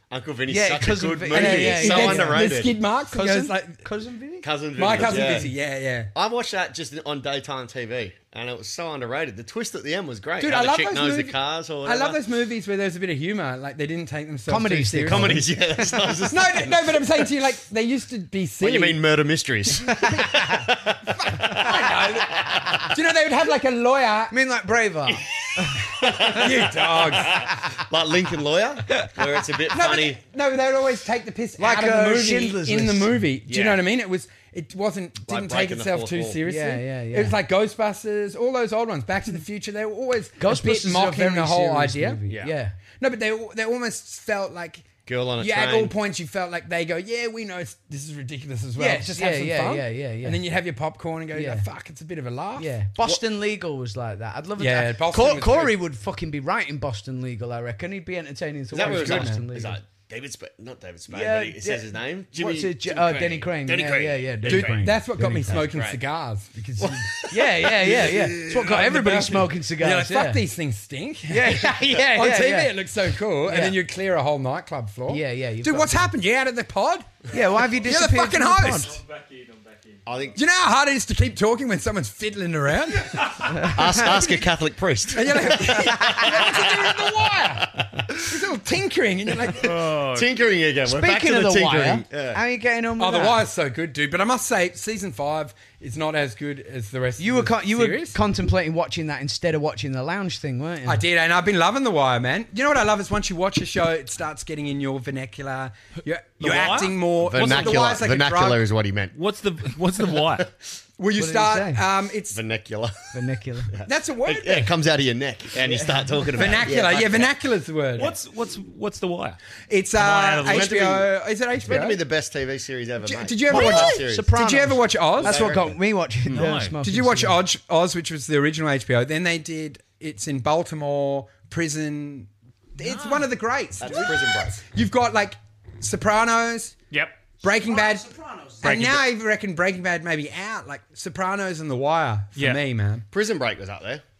Uncle Vinny's Yeah, such a cousin good Vin- movie. yeah, It's yeah, He so gets The underrated. skid marks. and Cousin, goes like, cousin Vinny? cousin Vinny. my cousin yeah. Busy. Yeah, yeah. I watched that just on daytime TV, and it was so underrated. The twist at the end was great. Dude, How I the love chick those knows movies. the cars or I whatever. love those movies where there's a bit of humor. Like they didn't take themselves Comedies, too they're seriously. comedies. Yeah, that's what I was just- No, no, no, but I'm saying to you, like they used to be What silly. do you mean murder mysteries? Do you know they would have like a lawyer? I mean, like Braveheart. you dogs. like Lincoln Lawyer, where it's a bit No, but, funny. no, but they would always take the piss Like, out of uh, the movie Schindler's in the List. movie. Do you know Yeah. what I mean? It was. It wasn't. Didn't take breaking the itself fourth too wall. seriously. Yeah, yeah, yeah. It was like Ghostbusters, all those old ones, Back to the Future. They were always a bit Ghostbusters is a mocking very the whole serious idea. movie. Yeah. Yeah. No, but they they almost felt like Girl on a yeah, at train. all points you felt like they go, yeah, we know it's, this is ridiculous as well. Yeah, just yeah, have some yeah, fun. yeah, yeah, yeah. And then you have your popcorn and go, yeah. Yeah. fuck, it's a bit of a laugh. Yeah, Boston Legal was like that. I'd love it. Yeah, to, Boston Cor- was Corey would fucking be writing Boston Legal. I reckon he'd be entertaining to Is that watch where it's Boston Legal. like, it's like David Spade, not David Spade, Yeah, but he, it yeah. says his name. Jimmy, What's it? J- Jimmy uh, Denny Crane. Denny yeah, Crane. yeah, yeah, Denny Dude, Crane. that's what got me Crane. smoking Right. cigars because you, Yeah, yeah, yeah, yeah. It's what got everybody smoking cigars. you're like, yeah. fuck these things stink. Yeah, yeah, yeah. On yeah, TV yeah. it looks so cool, and Yeah. then you clear a whole nightclub floor. Yeah, yeah, you've Dude, got what's to. happened? You out of the pod? Yeah, why have you You're the disappeared? fucking from the pod? host. I think Do you know how hard it is to keep talking when someone's fiddling around? ask, ask a Catholic priest. And you're like, you know what to do with the wire? He's all tinkering, and you're like, Oh. tinkering again. We're back Speaking to of the the, tinkering. wire, Yeah. how are you getting on with Oh, the that? wire's so good, dude. But I must say, season five is not as good as the rest. you were of the con- you were series. contemplating watching that instead of watching the lounge thing, weren't you? I did, and I've been loving The Wire, man. You know what I love is once you watch a show, it starts getting in your vernacular. You're, you're Wire? acting more The Wire's like a drug. is what he meant. What's the what's the wire? Will you What did it start? say? Um, it's Vernacular. Vernacular. that's a word. Yeah, it comes out of your neck and you start talking about it. Vernacular, yeah, vernacular's the word. What's what's what's the wire? it's out uh, of the- Meant to be- HBO? Is it It's meant to be HBO? the best TV series ever. Did- made. did you ever Really? watch- Series. Surprise. Did you ever watch Oz? That's what got me watching. No. the smoking Did you watch cigarette. Oz, Oz, which was the original HBO? Then they did. It's in Baltimore prison. Ah. It's one of the greats. That's dude. Prison Break. You've got like Sopranos, Yep. Oh, Breaking Bad, and Breaking now I reckon Breaking Bad may be out. Like Sopranos and The Wire for Yeah. me, man. Prison Break was up there.